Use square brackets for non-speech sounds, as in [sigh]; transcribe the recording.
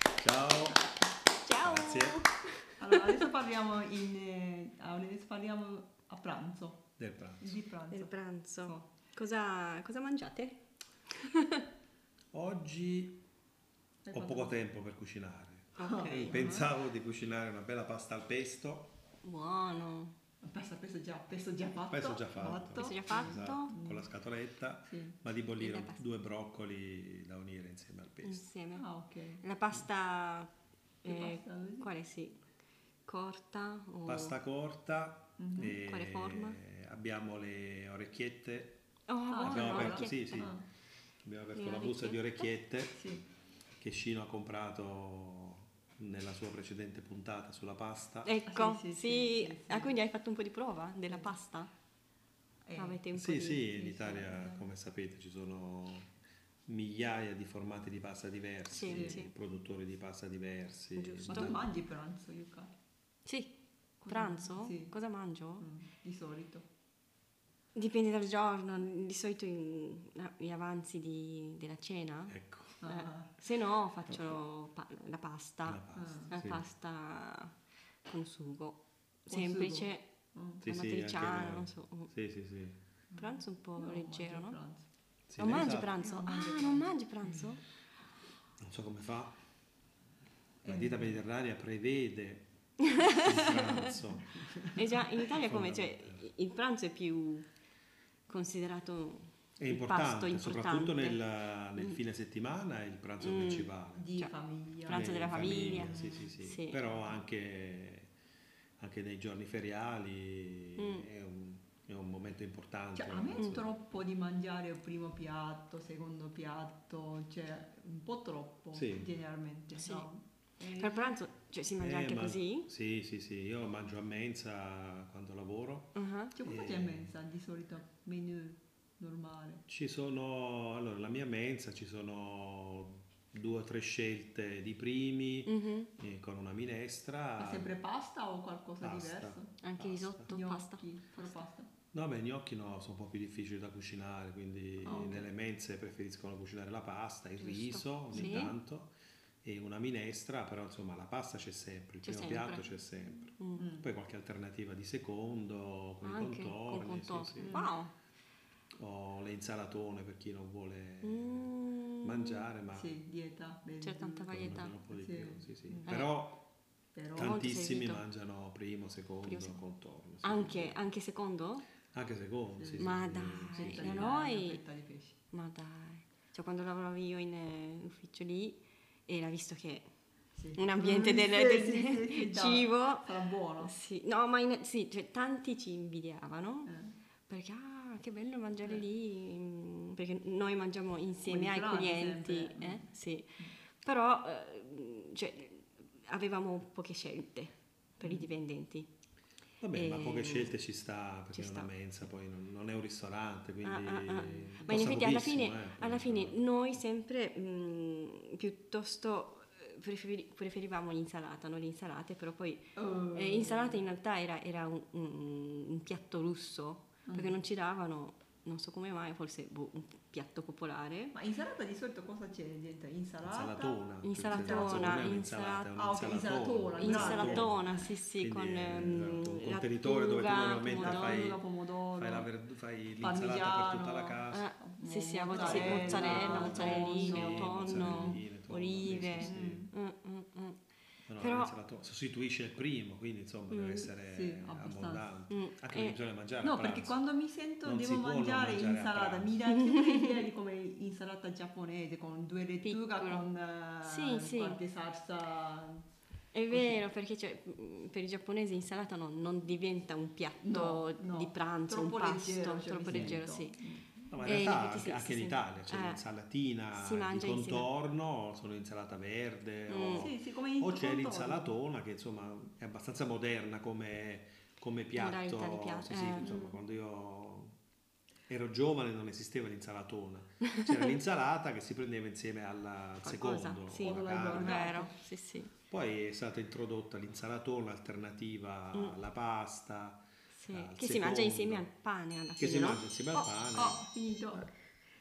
Ciao. Ciao! Grazie. Allora, adesso parliamo in... eh, adesso parliamo a pranzo, Del pranzo. di pranzo. Del pranzo. No. Cosa, cosa mangiate? Oggi Del ho pranzo. poco tempo per cucinare. Ok. [laughs] Pensavo di cucinare una bella pasta al pesto, Buono. Pesto, pesto già, pesto già fatto. Pesto già fatto. Questo già fatto? esatto, con la scatoletta, Sì. ma di bollire E la pasta. due broccoli da unire insieme al pesto. Insieme. Ah, ok. La pasta... Che eh, pasta così? quale sì? Corta o... Oh, Pasta corta. Mhm. e Quale forma? Abbiamo le orecchiette. Oh, buono, abbiamo no, aperto, ok. sì, sì. Ah, Abbiamo Le aperto una busta di orecchiette sì. che Shino ha comprato nella sua precedente puntata sulla pasta. Ecco, sì, sì, sì. sì, sì, sì. Ah, quindi hai fatto un po' di prova della pasta? Eh, Avete un po' Sì, di... sì, in sì, Italia, sì. come sapete, ci sono migliaia di formati di pasta diversi, Sì, sì. produttori di pasta diversi. Giusto. Ma ma- tu mangi pranzo, Yuka? Sì. Cosa- Pranzo? sì. Cosa mangio? Mm, Di solito. Dipende dal giorno, di solito in- gli avanzi di- della cena. Ecco, Ah, Eh, se no faccio pa- la pasta, eh, la pasta. la sì. pasta con sugo, Con semplice, mm. Sì, sì, amatriciana, anche noi. non so. mm. Sì, sì, sì. Pranzo un po' Io non leggero, mangio no? il pranzo. Sì, esatto. Non lei mangi sa- pranzo? Io ah, non mangio non pranzo. mangi pranzo? [laughs] Non so come fa. La Mm. Eh. dieta [laughs] mediterranea prevede il pranzo. E già in Italia come? Cioè, Fondamentale. il pranzo è più considerato... È il pasto importante, è soprattutto nel, Mm. nel fine settimana è il pranzo Mm. principale. Di Cioè, famiglia. pranzo Eh, della in famiglia. Ah, Sì, sì, sì. Sì. Però anche, anche nei giorni feriali Mm. è, un, è un momento importante. Cioè, a me è Sì. troppo di mangiare il primo piatto, secondo piatto, cioè un po' troppo Sì. generalmente. Sì. no? Eh, Per pranzo cioè, si mangia Eh, anche ma- così? Sì, sì, sì. Io mangio a mensa quando lavoro. Ah, cioè, come eh. c'è mensa di solito? Menu normale. Ci sono, allora, la mia mensa ci sono due o tre scelte di primi mhm. eh, con una minestra. Ma sempre pasta o qualcosa di Ah. Pasta. diverso? Anche Pasta. risotto, pasta. Gnocchi, solo pasta. No, beh, i gnocchi no, sono un po' più difficili da cucinare, quindi Ah, ok. nelle mense preferiscono cucinare la pasta, il Giusto. riso ogni Sì. tanto e una minestra, però insomma la pasta c'è sempre, il C'è primo sempre. piatto c'è sempre. Mm. Mm. Poi qualche alternativa di secondo, con Anche i con contorni, contorno. sì, sì. Wow. o le insalatone per chi non vuole Mm. Eh, mangiare, ma Sì, dieta. vedi, C'è tanta mm, varietà. mangiano un po' di Sì. più, sì, sì. Mm. Però Però Molto tantissimi servito. mangiano primo, secondo, Primo, secondo. contorno. sì. Anche, anche secondo? Anche secondo, sì. Sì. sì, Ma sì, dai, sì, sì. da italiana, noi- fetta di pesce. Ma dai. Cioè quando lavoravo io in eh, ufficio lì era visto che Sì. un ambiente Mm, del, [laughs] del- sì, sì, sì, sì, dai. cibo. Sarà buono. Sì, no, ma in- sì, cioè, tanti ci invidiavano Eh. perché ah, che bello mangiare Eh. lì, mm, perché noi mangiamo insieme Con i ai frati clienti, sempre, eh, mm. sì. Però eh, cioè, avevamo poche scelte per Mm. i dipendenti. Vabbè, ma E- poche scelte ci sta perché Ehm, ci è una sta. mensa, poi non, non è un ristorante, quindi... Ah, ah, ah. Ma in costa effetti alla pochissimo, fine, eh, poi, alla fine però. noi sempre mh, piuttosto eh, preferi- preferivamo l'insalata, non le insalate, però poi Oh. eh, insalata in realtà era, era un, un- un piatto lusso, Ah. perché Mm. non ci davano, non so come mai, forse boh, un piatto popolare. Ma insalata di solito cosa c'è dentro? Insalata? Insalatona. Insalatona, Insalatona, è insalat- un'insalata, è Ah, ok, insalatona, un'insalatona. Insalatona, sì sì, Quindi, con eh, ehm, esatto, un lattuga, contenitore dove tu normalmente La pomodoro. fai- verdura, pomodoro. Fai, la verdu- fai l'insalata per Parmigiano. tutta la casa. Ah, sì, sì, a volte sì, Mm, mozzarella, Mozzarella, Sì, mozzarelline, tonno. tonno, mozzarelline, tonno, olive. sì, sì, sì. Mm. Mm, mm, mm. Ah, No, no, Però- l'insalatona sostituisce il primo, quindi insomma Mm, deve essere sì, abbastanza. abbondante. Mm, Anche eh, perché bisogna mangiare a No, perché pranzo. quando mi sento Non devo si può non mangiare, mangiare a insalata, pranzo. mi dà sempre [laughs] l'idea di come insalata giapponese con due lettuga, Piccolo. con eh, Sì, sì. qualche salsa. È vero, perché cioè, mh, per i giapponesi insalata no- non diventa un piatto No, no, di pranzo, troppo un pasto, leggero, cioè, troppo mi leggero, sì. sento. No, ma Eh, in in realtà effetti sì, anche sì, in sì. Italia c'è Eh. l'insalatina Si mangia di insieme. contorno, sono insalata verde Mm. o, Sì, sì, come Oh. o c'è insalata. l'insalatona che insomma è abbastanza moderna come, come piatto. Modalità di piatto, Sì, sì, eh. insomma, quando io ero giovane non esisteva l'insalatona, [laughs] c'era l'insalata che si prendeva insieme alla- al Qualcosa, secondo. sì. eh. o alla carne. È vero, sì, sì. Mm. Poi è stata introdotta l'insalatona alternativa alla pasta. Sì, al che si secondo. mangia insieme al pane alla Che fine, si no? mangia insieme al Oh, pane. oh, finito.